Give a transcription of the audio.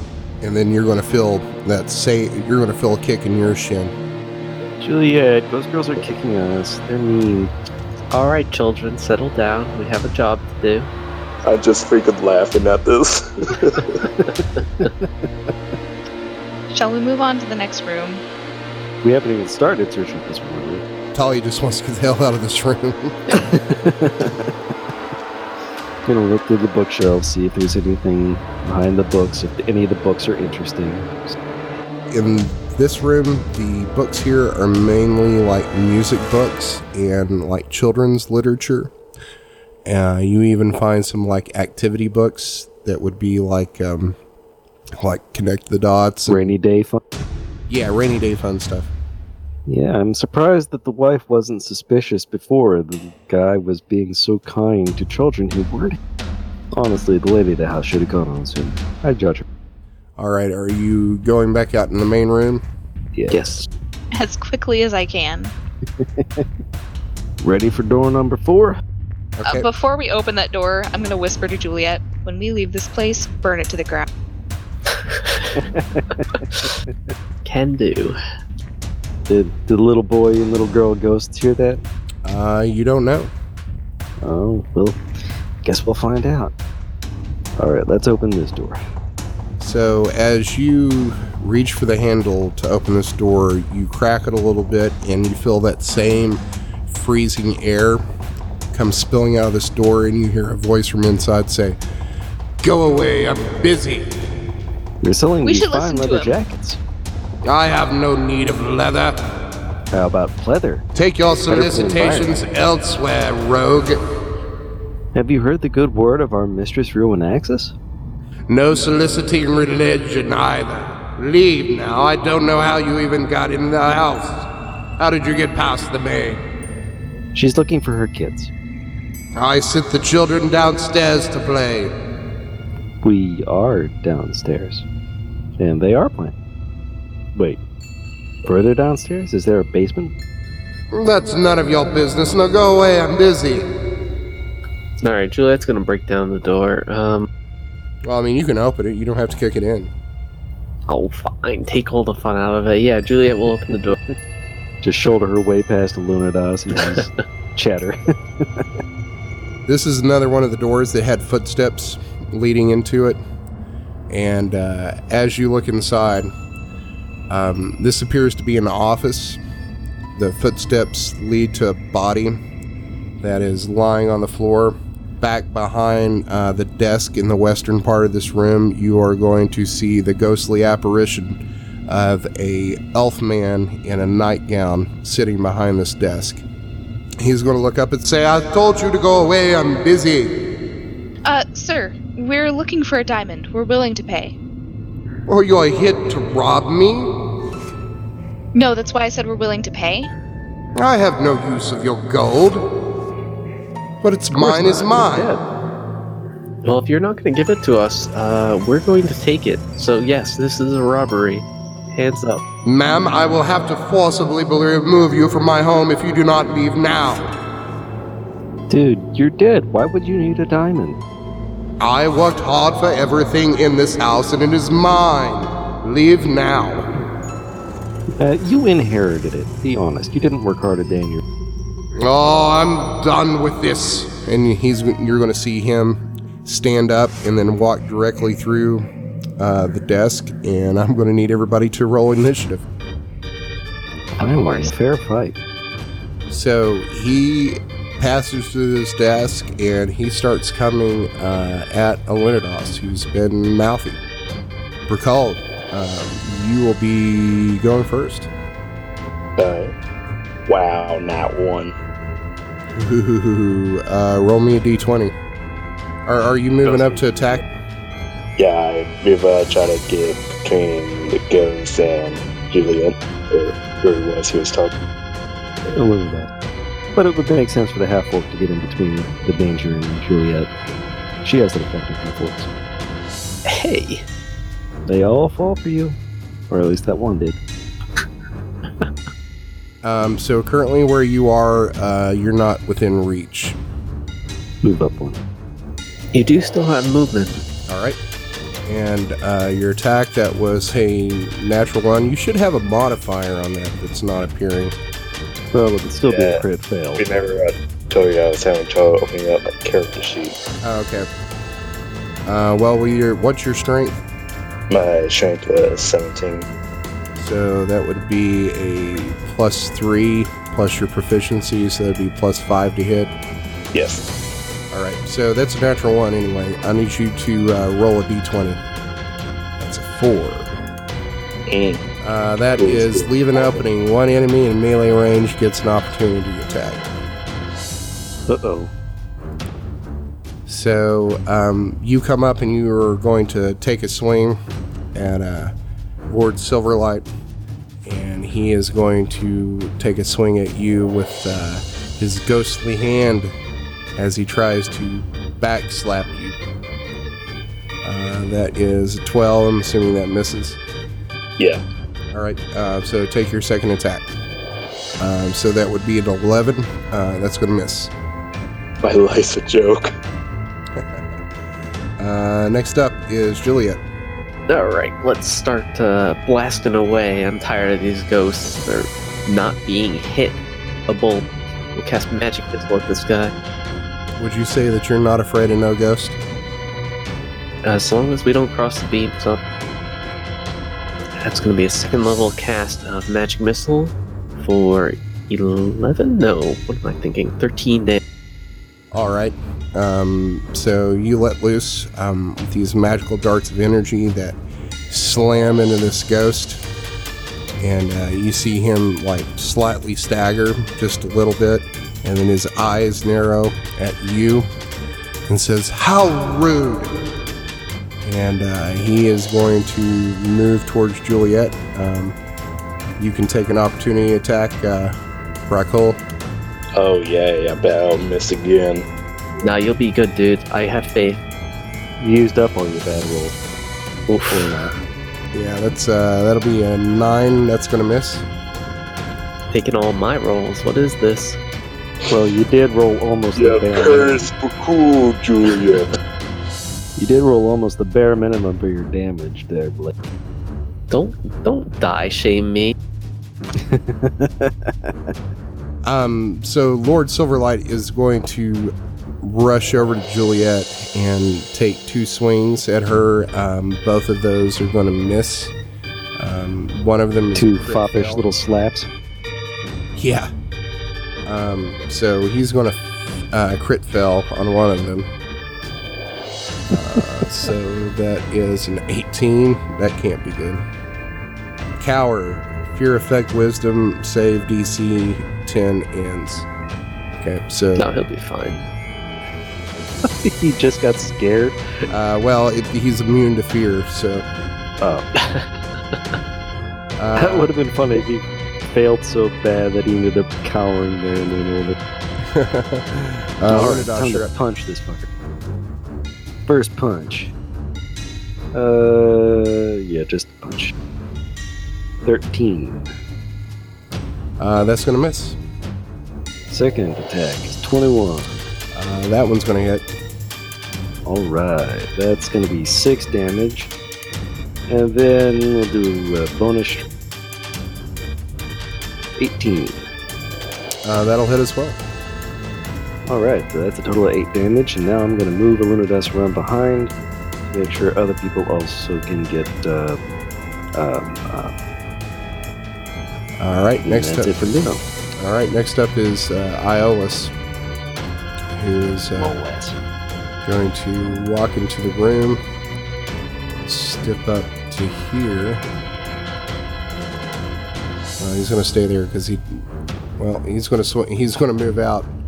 And then you're going to feel that say, you're going to feel a kick in your shin. Juliet, those girls are kicking us. They're mean. All right, children, settle down. We have a job to do. I'm just freaking laughing at this. Shall we move on to the next room? We haven't even started searching this room. Talia just wants to get the hell out of this room. Gonna look through the bookshelves, see if there's anything behind the books, if any of the books are interesting. in this room, the books here are mainly like music books and like children's literature. Uh, you even find some like activity books that would be like um, like connect the dots. Rainy day fun. Yeah, rainy day fun stuff. Yeah, I'm surprised that the wife wasn't suspicious before. The guy was being so kind to children who weren't. Honestly, the lady of the house should have gone on soon. I judge her. All right, are you going back out in the main room? Yeah. Yes. As quickly as I can. Ready for door number four? Okay. Uh, before we open that door, I'm going to whisper to Juliet when we leave this place, burn it to the ground. Can do. Did, did the little boy and little girl ghosts hear that? Uh, you don't know. Oh, well, guess we'll find out. All right, let's open this door. So as you reach for the handle to open this door, you crack it a little bit, and you feel that same freezing air come spilling out of this door, and you hear a voice from inside say, "Go away! I'm busy. They're selling We these should fine listen to leather him. jackets. I have no need of leather. How about pleather? Take your Better for the solicitations elsewhere, rogue. Have you heard the good word of our mistress Ruinaxis? No soliciting religion either. Leave now. I don't know how you even got in the house. How did you get past the maid?" She's looking for her kids. I sent the children downstairs to play. We are downstairs. And they are playing. Wait. Further downstairs? Is there a basement? That's none of your business. Now go away, I'm busy. All right, Juliet's gonna break down the door. Um, Well, I mean, you can open it, you don't have to kick it in. oh, fine. Take all the fun out of it. Yeah, Juliet will open the door. Just shoulder her way past the Lunadas and just chatter. This is another one of the doors that had footsteps leading into it. And uh, as you look inside, um, this appears to be an office. The footsteps lead to a body that is lying on the floor. Back behind uh, the desk in the western part of this room, you are going to see the ghostly apparition of a elf man in a nightgown sitting behind this desk. He's going to look up and say, I told you to go away, I'm busy. Uh, sir, we're looking for a diamond. We're willing to pay. Oh, you're here to rob me? No, that's why I said we're willing to pay. I have no use of your gold. But it's mine is mine. Well, if you're not gonna give it to us, uh, we're going to take it. So yes, this is a robbery. Hands up. Ma'am, I will have to forcibly remove you from my home if you do not leave now. Dude, you're dead. Why would you need a diamond? I worked hard for everything in this house and it is mine. Leave now. Uh, you inherited it. Be honest. You didn't work hard a day in your. Oh, I'm done with this. And he's you're going to see him stand up and then walk directly through uh, the desk. And I'm going to need everybody to roll initiative. Fine, fair fight. So he passes through his desk and he starts coming uh, at Alunidos, who's been mouthy. Recall, um, you will be going first. Alright. Wow, not one. Ooh, uh, roll me a d20. Are, are you moving up to attack? Yeah, I, we've uh, tried to get between the ghost and Juliet, or who it was he was talking. A little bit. But it would make sense for the half orc to get in between the danger and Juliet. She has an effect on half orcs. Hey, They all fall for you. Or at least that one did. Um, so currently where you are, uh, you're not within reach. Move up one. you do still have movement. All right. And uh, your attack that was a natural one, you should have a modifier on that that's not appearing. Well, it would still be Yeah. a crit fail. Remember, I told you I was having trouble opening up my character sheet. Oh, okay. Uh, well, we your, what's your strength? My strength was 17. So that would be a plus three plus your proficiency, so that'd be plus five to hit. Yes. All right. So that's a natural one anyway. I need you to uh, roll a d20. That's a four. Mm. Uh, that is leave an opening. One enemy in melee range gets an opportunity to attack. Uh oh. So um, you come up and you are going to take a swing at uh, Lord Silverlight, and he is going to take a swing at you with uh, his ghostly hand as he tries to backslap you. Uh, that is a 12. I'm assuming that misses. Yeah. All right, uh, so take your second attack. Um, so that would be an 11. Uh, that's going to miss. My life's a joke. Uh, next up is Juliet. All right, let's start uh, blasting away. I'm tired of these ghosts. They're not being hit. A bolt. We'll cast magic missile at this guy. Would you say that you're not afraid of no ghost? As long as we don't cross the beam, so that's going to be a second level cast of magic missile for 11. No, what am I thinking? 13 damage. All right. Um, so you let loose um, these magical darts of energy that slam into this ghost, and uh, you see him like slightly stagger just a little bit, and then his eyes narrow at you and says, "How rude!" And uh, he is going to move towards Juliet. Um, you can take an opportunity attack, uh, Brakul. Oh, yeah, I bet I'll miss again. Nah, you'll be good, dude. I have faith. You used up all your bad rolls. Oof. Not. Yeah, that's uh, that'll be a nine. That's gonna miss. Taking all my rolls. What is this? Well, you did roll almost Yeah, the curse for cool, Juliet. You did roll almost the bare minimum for your damage there, Blake. Don't don't die, shame me. Um, so Lord Silverlight is going to rush over to Juliet and take two swings at her. Um, both of those are going to miss. Um, one of them Two a foppish fail. little slaps. Yeah. Um, so he's going to uh, crit fail on one of them. Uh, so that is an 18. That can't be good. Cower. Fear effect wisdom save DC 10 ends. Okay, so No, he'll be fine. he just got scared. uh, well, it, he's immune to fear, so Oh, uh, that would have been funny if he failed so bad that he ended up cowering there in the middle of it. uh, Alright, Ornidosh, time to punch this fucker. First punch. Uh, yeah, just a punch. Thirteen. Uh, that's gonna miss. Second attack is twenty-one. Uh, that one's gonna hit. All right, that's going to be six damage, and then we'll do a bonus. Eighteen. Uh, that'll hit as well. All right, so that's a total of eight damage, and now I'm going to move Illuminadust around behind to make sure other people also can get. Uh, um, uh, All right, and next that's up. it for me. All right, next up is uh, Iolus, who's uh, going to walk into the room, step up to here. Uh, he's going to stay there because he, well, he's going to sw- he's going to move out